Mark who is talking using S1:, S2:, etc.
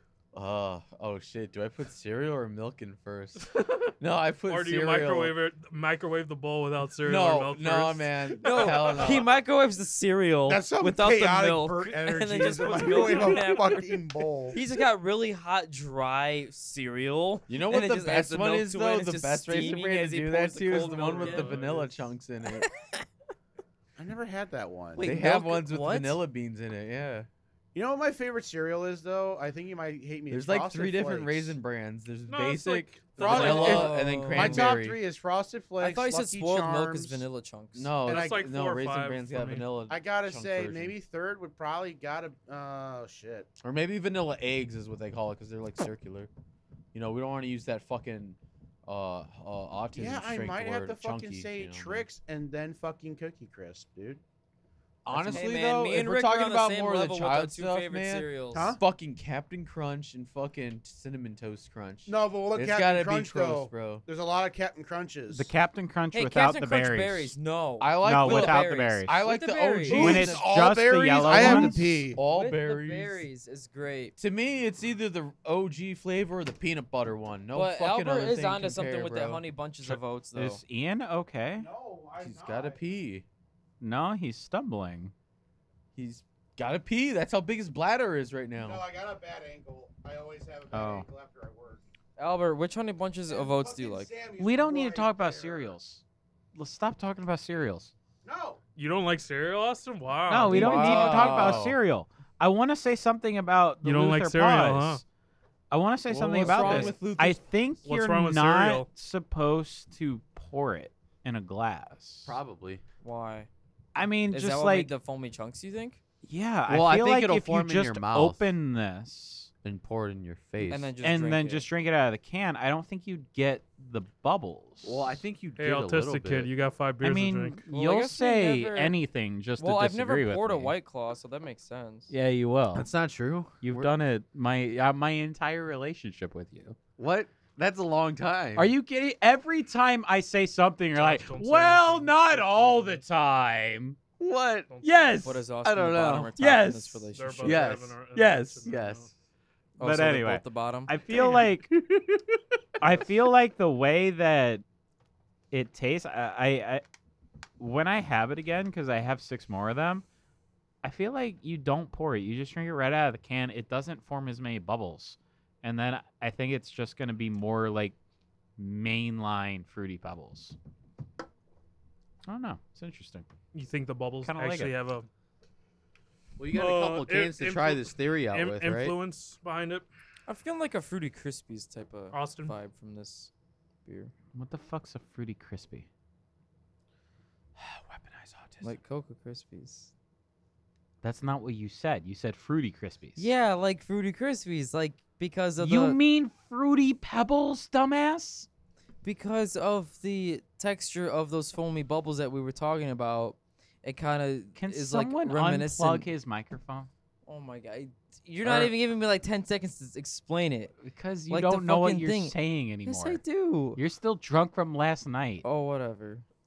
S1: Uh, oh shit. Do I put cereal or milk in first? No, I put
S2: or do you
S1: cereal.
S2: microwave it? Microwave the bowl without cereal or
S1: No,
S2: milk
S1: no,
S2: first?
S1: man.
S3: No,
S1: Hell no.
S3: he microwaves the cereal
S4: That's some
S3: without the
S4: chaotic
S3: milk,
S4: burnt energy.
S3: and then just
S4: in
S3: puts
S4: the
S3: milk in
S4: microwave a
S3: afterwards.
S4: fucking bowl.
S3: He just got really hot, dry cereal.
S1: You know
S3: and
S1: what
S3: it
S1: the
S3: just adds
S1: best
S3: the
S1: one
S3: milk
S1: is
S3: to it, and
S1: though.
S3: it's
S1: The
S3: just
S1: best recipe
S3: steaming
S1: to
S3: as he
S1: do
S3: pours
S1: that
S3: the
S1: to is
S3: cold
S1: the
S3: milk
S1: one with
S3: in.
S1: the
S2: Yeah, it
S1: vanilla
S2: is.
S1: chunks in it.
S4: I never had that one.
S3: Wait,
S1: they have
S3: milk-
S1: ones with
S3: what?
S1: vanilla beans in it. Yeah.
S4: You know what my favorite cereal is though? I think you might hate me. It's
S1: There's like
S4: Frosted
S1: three different
S4: Flakes.
S1: raisin brands. There's
S2: No, it's
S1: basic,
S2: like
S4: the Frosted-
S1: vanilla, and then
S3: Oh.
S4: My
S1: cranberry.
S4: top three is Frosted Flakes.
S3: I thought you said
S4: Lucky
S3: spoiled
S4: Charms.
S3: milk is vanilla chunks.
S1: No,
S4: And
S1: it's
S4: it's
S1: like
S2: like
S1: no
S2: four or
S1: raisin
S2: five
S1: brands
S2: for
S1: got
S2: me.
S1: vanilla.
S4: I gotta
S1: chunk
S4: say,
S1: version.
S4: maybe third would probably gotta. Oh shit!
S1: or maybe vanilla eggs is what they call it because they're like circular. You know, we don't want to use that fucking uh, uh autism.
S4: yeah, I
S1: strength
S4: might have
S1: word,
S4: to fucking
S1: chunky,
S4: say
S1: you know?
S4: tricks and then fucking Cookie Crisp, dude.
S1: Honestly
S3: hey, man,
S1: though,
S3: me
S1: if
S3: and
S1: we're
S3: Rick are
S1: talking
S3: on the
S1: about
S3: same
S1: more of
S3: level
S1: the
S3: with our
S1: child
S3: two
S1: stuff,
S3: favorite
S1: man,
S3: cereals.
S4: Huh?
S1: fucking Captain Crunch and fucking cinnamon toast crunch.
S4: No, but look
S1: it's
S4: at
S1: gotta
S4: Captain Crunch
S1: be gross,
S4: though.
S1: bro.
S4: There's a lot of Captain Crunches.
S5: The Captain Crunch
S3: Hey,
S5: without
S3: Captain
S5: the
S3: Crunch
S5: berries.
S3: No.
S1: I like
S5: no,
S3: the-
S5: without the
S3: berries.
S5: berries.
S1: I
S3: With
S1: like
S3: the
S1: the,
S3: berries.
S1: OG.
S5: When it's
S4: Jesus, all
S5: just the
S4: berries?
S5: yellow
S4: I have to
S5: ones?
S4: pee.
S1: all
S3: With
S1: berries.
S3: The berries is great.
S1: To me, it's either the OG flavor or the peanut butter one. No
S3: but
S1: fucking
S3: Albert
S1: other
S3: is
S1: thing
S3: onto
S1: compare,
S3: something with that
S1: bro.
S3: honey bunches
S5: Tr-
S3: of oats though.
S5: Is Ian okay?
S4: No,
S1: He's gotta pee.
S5: No, he's stumbling.
S1: He's gotta pee. That's how big his bladder is right
S4: No,
S1: now.
S4: I got a bad ankle. I always have a bad
S5: Oh.
S4: ankle after I work.
S3: Albert, which honey bunches of oats do you like?
S5: We don't need to talk about cereals. Let's stop talking about cereals.
S4: No.
S2: You don't like cereal, Austin?
S3: Oh,
S2: Wow.
S5: no, we
S1: dude.
S5: don't need to talk
S1: Wow.
S5: about cereal. I want to say something about the
S2: You don't like
S5: Luther
S2: cereal,
S5: Paws. I want to say
S1: Well,
S5: something
S1: what's
S5: about
S1: wrong
S5: this.
S1: with Luther's-
S5: I think
S2: What's
S5: you're
S2: wrong with
S5: not
S2: cereal?
S5: supposed to pour it in a glass.
S1: Probably.
S3: Why?
S5: I mean,
S3: Is that
S5: just
S3: what
S5: like
S3: made the foamy chunks? You think?
S5: yeah.
S1: Well, I
S5: I feel
S1: think
S5: like
S1: it'll
S5: if
S1: form in
S5: you
S1: your
S5: just
S1: mouth.
S5: open this
S1: And pour it in your face.
S3: And then just
S5: and
S3: drink
S5: then
S3: it.
S5: just drink it out of the can, I don't think you'd get the bubbles.
S1: well, I think you
S2: Hey,
S1: did a little
S2: autistic
S1: bit.
S2: kid, you got five beers
S5: I
S2: to
S5: mean,
S2: drink.
S3: Well, I
S5: you'll
S3: guess we
S5: say
S3: never-
S5: anything just
S3: well,
S5: to
S3: I've
S5: disagree
S3: never
S5: with
S3: poured a
S5: me.
S3: white claw, so that makes sense.
S5: Yeah, you will.
S1: Oh. That's not true.
S5: You've
S1: We're-
S5: done it my uh, my entire relationship with you.
S1: what? That's a long time.
S5: Are you kidding? Every time I say something, you're
S2: Josh,
S5: like,
S2: don't say
S5: "Well,
S2: anything.
S5: not
S2: Don't say
S5: all the
S2: anything."
S5: time."
S1: What?
S2: Don't-
S5: Yes.
S3: What is
S1: I
S3: Austin
S1: don't
S3: the bottom
S1: know.
S3: or top in
S5: Yes.
S3: this
S5: They're
S2: They're
S3: relationship?
S2: both
S1: Yes.
S2: having our-
S5: Yes.
S2: our-
S1: Yes.
S3: Oh,
S5: But
S3: so they're
S5: anyway,
S3: both the bottom.
S5: I feel
S2: Damn.
S5: like I feel like the way that it tastes, I, I, I when I have it again because I have six more of them. I feel like you don't pour it; you just drink it right out of the can. It doesn't form as many bubbles, and then I think it's just going to be more like mainline fruity pebbles. I don't know. It's interesting.
S2: You think the bubbles
S5: Kinda like
S2: actually
S5: it.
S2: have a
S1: Well, you got a
S2: Uh,
S1: couple cans
S2: in-
S1: to try
S2: influ-
S1: this theory out
S2: im-
S1: with, right?
S2: influence behind it,
S3: I'm feeling like a fruity crispies type of
S2: Austin?
S3: vibe from this beer,
S5: What the fuck's a fruity crispy? Weaponized autism.
S3: like Cocoa Krispies.
S5: That's not what you said. You said fruity crispies.
S3: Yeah, like fruity crispies, like because of
S5: you
S3: the
S5: mean fruity pebbles, dumbass?
S3: because of the texture of those foamy bubbles that we were talking about. It kind of
S5: Can
S3: is like
S5: someone
S3: reminiscent.
S5: unplug his microphone?
S3: Oh my god, Er you're not
S5: Or-
S3: even giving me like ten seconds to s- explain it.
S5: Because you
S3: Like the
S5: don't know what
S3: fucking
S5: you're
S3: thing.
S5: saying anymore.
S3: Yes, I do.
S5: You're still drunk from last night.
S3: Oh, whatever.